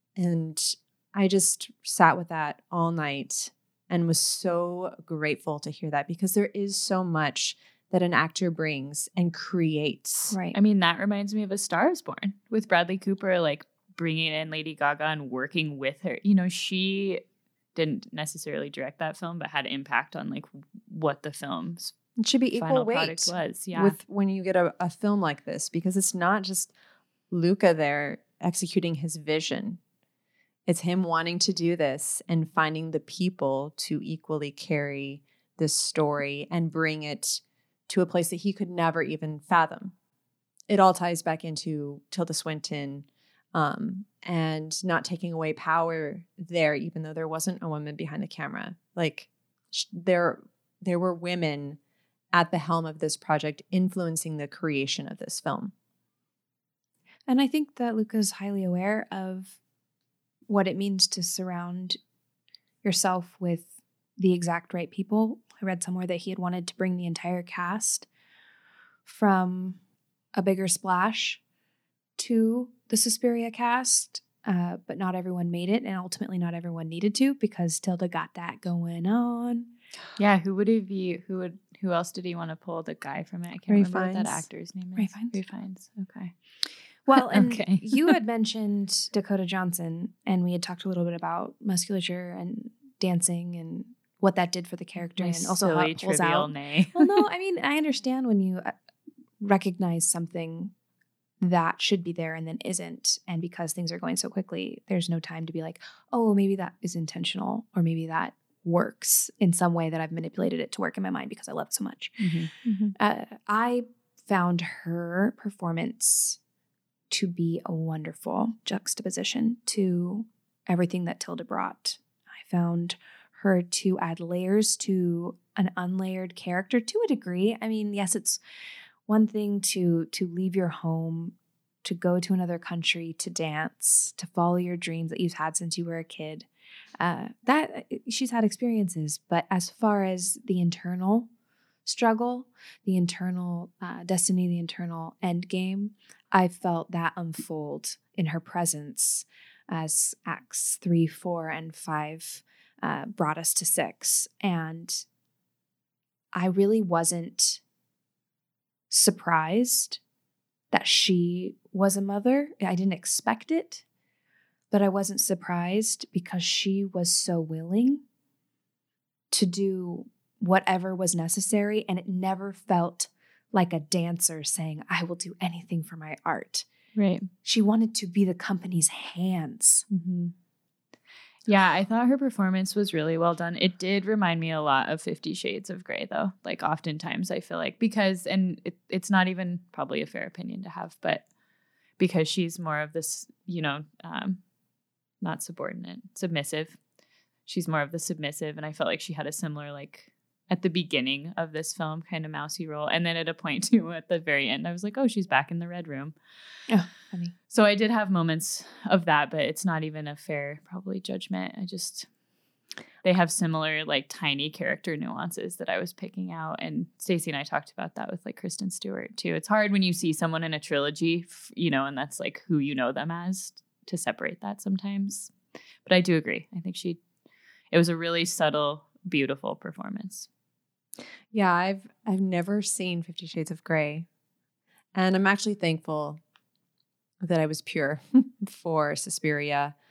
and I just sat with that all night and was so grateful to hear that because there is so much that an actor brings and creates. Right. I mean, that reminds me of A Star is Born with Bradley Cooper, like bringing in Lady Gaga and working with her. You know, she didn't necessarily direct that film, but had impact on like what the film's It should be equal weight was. Yeah. with when you get a, a film like this because it's not just Luca there executing his vision. It's him wanting to do this and finding the people to equally carry this story and bring it to a place that he could never even fathom. It all ties back into Tilda Swinton um, and not taking away power there, even though there wasn't a woman behind the camera. Like sh- there, there were women at the helm of this project influencing the creation of this film. And I think that Luca's highly aware of what it means to surround yourself with the exact right people. I read somewhere that he had wanted to bring the entire cast from a bigger splash to the Suspiria cast, uh, but not everyone made it, and ultimately not everyone needed to because Tilda got that going on. yeah, who would have you who would who else did he want to pull the guy from it? I can't Ray remember what that actor's name is. Ralph Fiennes. Ralph Fiennes. Okay. Well, and Okay. you had mentioned Dakota Johnson, and we had talked a little bit about musculature and dancing and what that did for the character, My and also how it pulls trivial out. nay. well, no, I mean I understand when you uh, recognize something that should be there and then isn't, and because things are going so quickly, there's no time to be like, oh, maybe that is intentional, or maybe that works in some way that I've manipulated it to work in my mind because I love it so much Mm-hmm. uh, I found her performance to be a wonderful juxtaposition to everything that Tilda brought. I found her to add layers to an unlayered character to a degree. I mean, yes, it's one thing to to leave your home, to go to another country, to dance, to follow your dreams that you've had since you were a kid. Uh, that she's had experiences, but as far as the internal struggle, the internal uh, destiny, the internal end game, I felt that unfold in her presence as Acts 3, 4, and 5 uh, brought us to 6. And I really wasn't surprised that she was a mother. I didn't expect it, but I wasn't surprised because she was so willing to do whatever was necessary. And it never felt like a dancer saying, I will do anything for my art. Right. She wanted to be the company's hands. Mm-hmm. Yeah, I thought her performance was really well done. It did remind me a lot of Fifty Shades of Grey, though. Like, oftentimes I feel like, because, and it, it's not even probably a fair opinion to have, but because she's more of this, you know, um, not subordinate, submissive. She's more of the submissive. And I felt like she had a similar, like, at the beginning of this film, kind of mousy role. And then at a point, too, at the very end, I was like, oh, she's back in the red room. Oh, funny. So I did have moments of that, but it's not even a fair probably judgment. I just they have similar like tiny character nuances that I was picking out and Stacey and I talked about that with like Kristen Stewart too. It's hard when you see someone in a trilogy, you know, and that's like who you know them as to separate that sometimes. But I do agree. I think she it was a really subtle beautiful performance. Yeah, I've I've never seen Fifty Shades of Grey, and I'm actually thankful that I was pure for Suspiria,